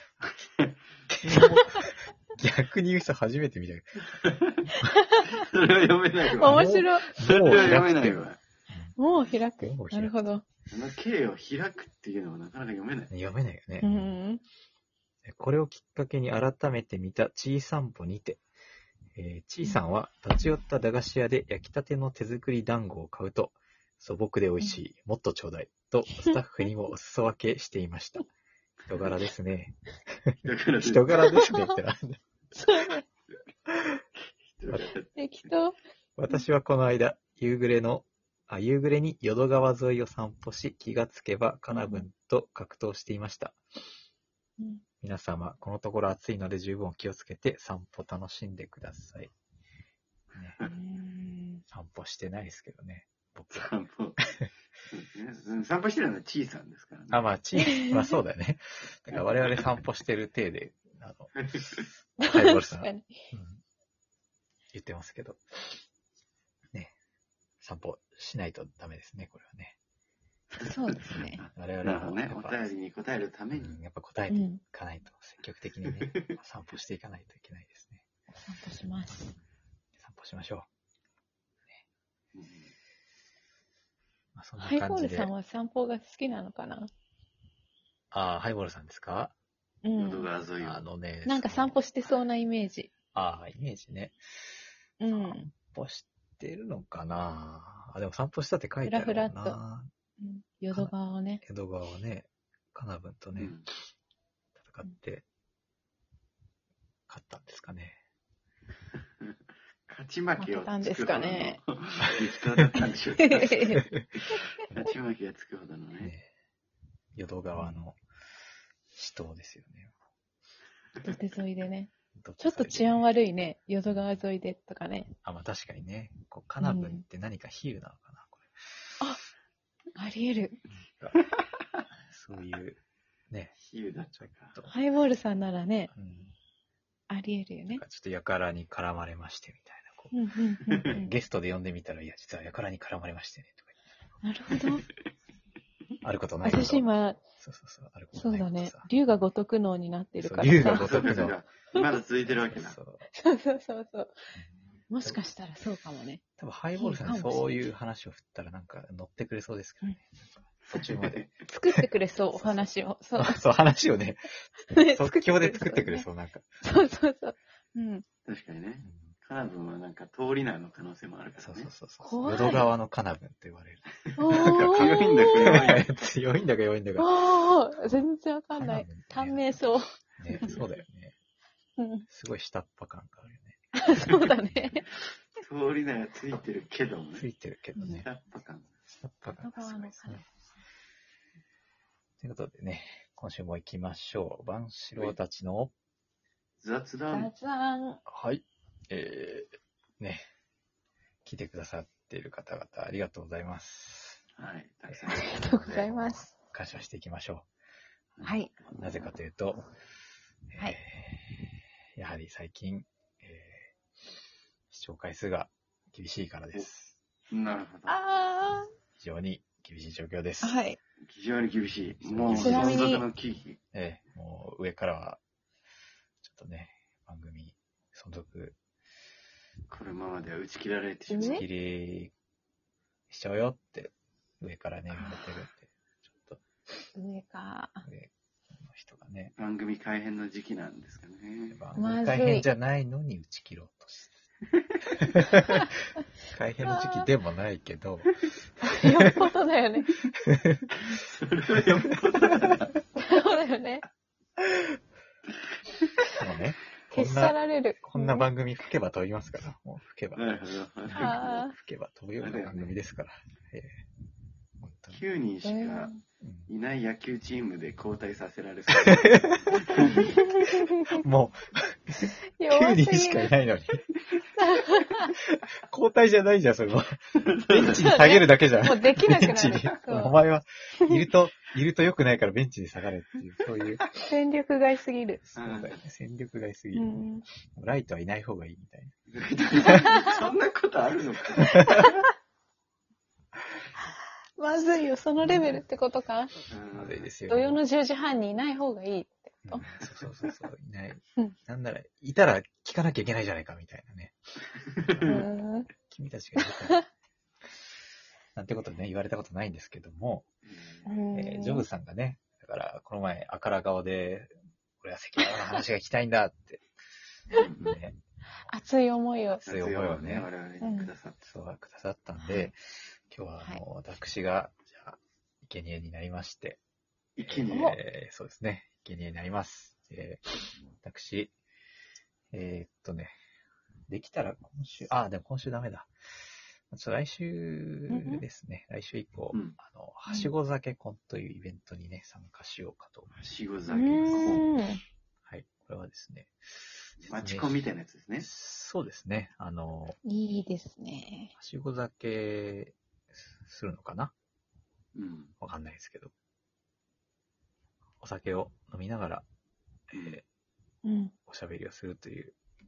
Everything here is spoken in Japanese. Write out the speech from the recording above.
啓蒙、逆に言う人初めて見たけそれは読めないわ。面白い。それど。もうは読め開くないわ。もう開く。もう開くなるほど。あの K を開くっていうのもなかなか読めない。読めないよね。うん。これをきっかけに改めて見たちい散歩にて、えー、ちいさんは立ち寄った駄菓子屋で焼きたての手作り団子を買うと、素朴で美味しい、もっとちょうだい、とスタッフにもお裾分けしていま した。人柄ですね。だから、人柄ですねってなんだ人柄適当。私はこの間、夕暮れの、あ、夕暮れに淀川沿いを散歩し、気がつけばカナブンと格闘していました。うん皆様、このところ暑いので十分お気をつけて散歩楽しんでください。ね、散歩してないですけどね。 僕は。散歩。そうですね散歩してるのはちいさんですからね。あ、まあ、チーまあそうだよね。だから我々散歩してる体で、あの、 ハイボールさん確かに。うん言ってますけど。ね。散歩しないとダメですね、これはね。そうですね。我なる々ほどもやね。っおぱ、便りに答えるためにう。んやっぱ答えうていん。かないと、積極的にね、 散歩していかないといけないですね。散歩します。散歩しましょう。まあ、そんなハイ感ボーじルで。さんは散歩が好きなのかなああ、ハイボールさんですか、ううん淀ん。川沿いあを。のね。なんか散歩してそうなイメージ。ああ、イメージね。うん。散歩してるのかなあ、でも散歩したって書いてあるもんふらふらな。うん淀川をね。江戸川をね、カナブンとうね、ん戦って、勝ったんですかね。勝ち負け負をけたんですかね。 リスターだったんでし ょうか。勝うち負けがつくほどのね。ね淀川の死闘ですよね。ん土手沿いでね。どちょっと治安悪いね。淀川沿いでとかね。あ、まあ確かにね。こうカナブンって何か比喩なのかな、これ。あり得る。そういう、ね、 比喩だっちたょっか。と、ハイボールさんならね、うん、あり得るよね。ちょっとやからに絡まれましてみたいな、こうんうんうんう、 うん。ゲストで呼んでみたら、いや、実はやからに絡まれましてね、とかな るほど。言ってあることないこと。私今、そうそうそう、あることそなういこだとねさ。龍が如くのになってるからそう龍がさ。如くのが まだ続いてるわけだ。そう そうそうそうそう。もしかしたらそうかもね。多分ハイボールさんいいかもしれないそういう話を振ったらなんか乗ってくれそうですけどね。なんか途中まで。作ってくれそう、お話を。そ う。そう、話を ね、ね即興で作ってくれそう、なんか。そうそうそう。うん。確かにうね。んカナブンはなんか通りなの可能性もあるかそらうそうね。そうそう。怖い淀川のカナブンって言われる。お強いんだけー。ど強いんだか 弱いんだか。おー全然わかんない。短命そう。ね、そうだよね。うん。すごい下っ端感があるよね。そうだね。通りながついてるけどもつね。いてるけどね。下っ端感。下っ端感がすごいですね。ということでね、今週も行きましょう。万四郎たちの、雑ザ談。ザン。はい、えー、ね、来てくださっている方々、ありがとうございます。はい。たくさん。ありがとうございます。感謝していきましょはい。う。なぜかというと、えーはいやはり最近、えー視聴回数が厳しいからです。なるほど。あ非常に厳しい状況です。ー。はい。非常に厳しい。もう、ちなみに存続の危機。ええ、もう上からは、ちょっとね、番組、存続、このままでは打ち切られてしえまう。打ち切りしちゃうよって、上からね、言われてるんで、ちょっ上か。と上の人がね、番組改編の時期なんです かね。番ま組ずい改編じゃないのに打ち切ろうとして。改編の時期でもないけど、よっぽどだよね。それはよっぽどだなそうだよね。でもね、こ消んし去な、られる。こんな番組吹けば飛びますから、もう吹けば、なるほど。あ吹けば飛ぶような番組ですから。ええ本当に9人ー。しうかんうんいない野球チームで交代させら れそう。 もう、弱9すぎる人しかいないのに。交代じゃないじゃん、それは。ベンチに下げるだけじゃん。もうできなくベ なンチるに。。そうお前は、いると、いると良くないからベンチに下がれっていう、そういう。戦力外すぎる。そうだよね。戦力外すぎうる。ん。ライトはいない方がいいみたいそんなことあるのか。。まずいよ、そのレベルってことか。な。まずいですすよ。土曜の10時半にいない方がいい。うんそうそうそうそう。いないうん。なんなら、いたら聞かなきゃいけないじゃないかみたいなね。うん。君たちがいるから。なんてことね、言われたことないんですけども。えージョブズさんがね、だから、この前、あから顔で、俺は赤裸々な話が聞きたいんだって、ね、熱い思いを。そういう思いをね我々にくださって。そうはくださったんで、今日は、あの、私が、じゃあ、生贄になりまして、一気にね。えーそうですね、生贄になります。えー私、えーっとね、できたら今週、あ、でも今週ダメだ。ちょっと来週うんうんですね、来週以降、うんあの、はしご酒コンというイベントにね、参加しようかと思います。しごう酒。ん。はい、これはですね、待ち込みみたいなやつですね。そうですね。あの、いいですね。はしご酒するのかなうん。わかんないですけど。お酒を飲みながら、えーうん。おしゃべりをするという、